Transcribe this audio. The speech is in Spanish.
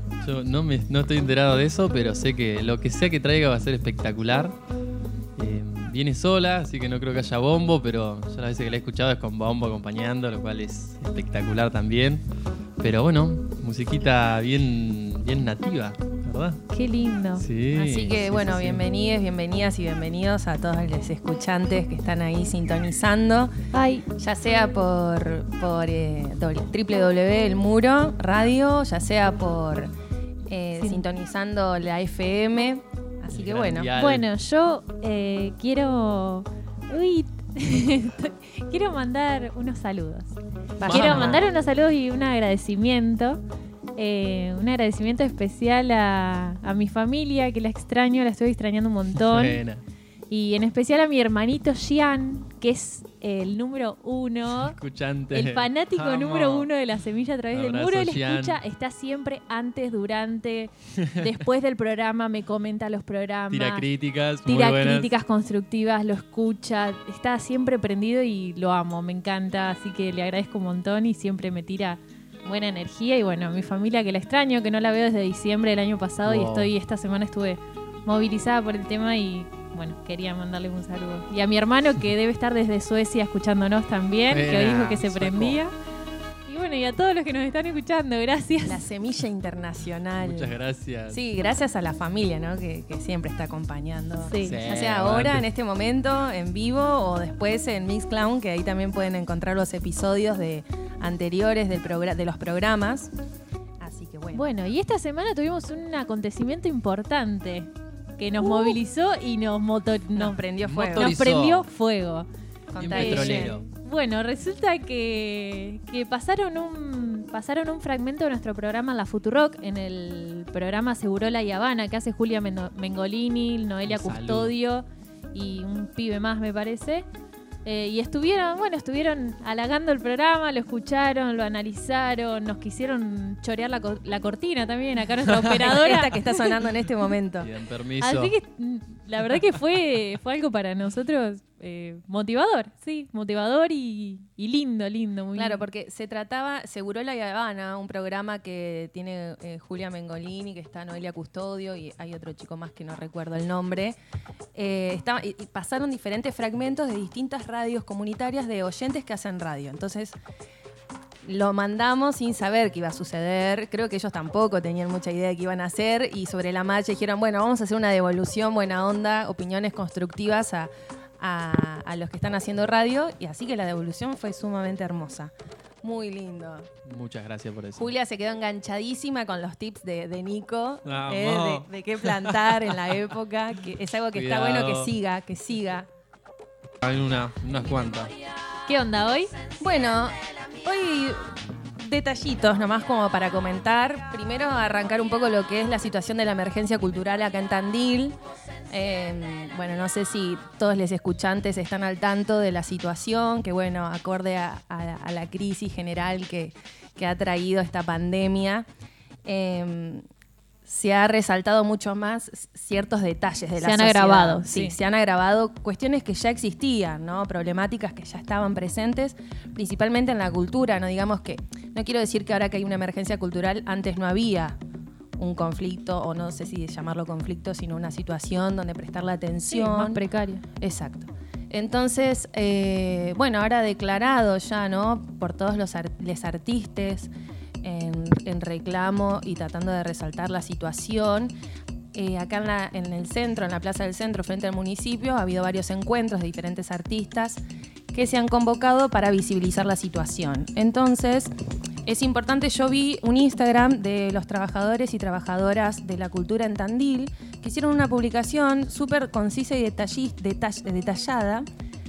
Yo no, me, no estoy enterado de eso, pero sé que lo que sea que traiga va a ser espectacular. Eh, viene sola, así que no creo que haya bombo, pero yo las veces que la he escuchado es con bombo acompañando, lo cual es espectacular también. Pero bueno, musiquita bien, bien nativa, ¿verdad? Qué lindo. Sí. Así que sí, bueno, sí, sí. bienvenidos, bienvenidas y bienvenidos a todos los escuchantes que están ahí sintonizando, Ay, ya sea por, por eh, www El Muro Radio, ya sea por eh, Sí. sintonizando la FM. Así El que bueno, dial. Bueno, yo eh, quiero. Uy, quiero mandar unos saludos. Quiero mandar unos saludos y un agradecimiento. eh, un agradecimiento especial a, a mi familia, que la extraño, la estoy extrañando un montón. Buena. Y en especial a mi hermanito Gian, que es el número uno. Escuchante. El fanático Vamos. número uno de la semilla a través del muro. Él escucha, está siempre antes, durante, después del programa, me comenta los programas. Tira críticas, muy Tira buenas. críticas constructivas, lo escucha, está siempre prendido y lo amo, me encanta, así que le agradezco un montón y siempre me tira buena energía y bueno, mi familia que la extraño, que no la veo desde diciembre del año pasado y estoy esta semana estuve movilizada por el tema y bueno, quería mandarle un saludo. Y a mi hermano que debe estar desde Suecia escuchándonos también, que hoy dijo que se Sueco. prendía. Y bueno, y a todos los que nos están escuchando, gracias. la semilla internacional. Muchas gracias. Sí, gracias a la familia, ¿no? Que, que siempre está acompañando. Sí. Sí, Ya sea ahora, en este momento, en vivo o después en Mixclown, que ahí también pueden encontrar los episodios de anteriores del de los programas. Así que bueno. Bueno, y esta semana tuvimos un acontecimiento importante que nos movilizó y nos, motor- nos nos, prendió fuego. nos Motorizó. prendió fuego. Petrolero. Bueno, resulta que, que pasaron un pasaron un fragmento de nuestro programa La Futurock en el programa Segurola y Habana que hace Julia Mendo- Mengolini, Noelia Salud. Custodio y un pibe más me parece. Eh, y estuvieron, bueno, estuvieron halagando el programa, lo escucharon, lo analizaron, nos quisieron chorear la, co- la cortina también, acá nuestra operadora. Esta que está sonando en este momento. Bien, permiso. Así que la verdad que fue, fue algo para nosotros eh, motivador, sí, motivador y, y lindo, lindo, muy Claro, porque se trataba, Seguro la Habana, un programa que tiene eh, Julia Mengolini, que está Noelia Custodio y hay otro chico más que no recuerdo el nombre. Eh, estaba- y- y pasaron diferentes fragmentos de distintas radios comunitarias de oyentes que hacen radio. Entonces, lo mandamos sin saber qué iba a suceder. Creo que ellos tampoco tenían mucha idea de qué iban a hacer. Y sobre la marcha dijeron, bueno, vamos a hacer una devolución, buena onda, opiniones constructivas a, a- a los que están haciendo radio. Y así que la devolución fue sumamente hermosa. Muy lindo. Muchas gracias por eso. Julia se quedó enganchadísima con los tips de, de Nico, eh, de, de qué plantar en la época. Que es algo que está bueno que siga, que siga. Hay una, unas cuantas. ¿Qué onda hoy? Bueno, hoy detallitos nomás como para comentar. Primero arrancar un poco lo que es la situación de la emergencia cultural acá en Tandil. Eh, bueno, no sé si todos los escuchantes están al tanto de la situación, que bueno, acorde a, la crisis general que, que ha traído esta pandemia. eh, se ha resaltado mucho más ciertos detalles de Se la han sociedad. agravado, sí, sí. se han agravado cuestiones que ya existían, ¿no? Problemáticas que ya estaban presentes, principalmente en la cultura, no digamos que no quiero decir que ahora que hay una emergencia cultural antes no había un conflicto o no sé si llamarlo conflicto, sino una situación donde prestarle Sí, atención. más precario. Exacto. Entonces, eh, bueno, ahora declarado ya, ¿no? Por todos los, ar- les artistas en, en reclamo y tratando de resaltar la situación. eh, acá en, la- en el centro, en la Plaza del Centro, frente al municipio, ha habido varios encuentros de diferentes artistas que se han convocado para visibilizar la situación. Entonces, es importante, yo vi un Instagram de los trabajadores y trabajadoras de la cultura en Tandil que hicieron una publicación súper concisa y detallis- detall- detallada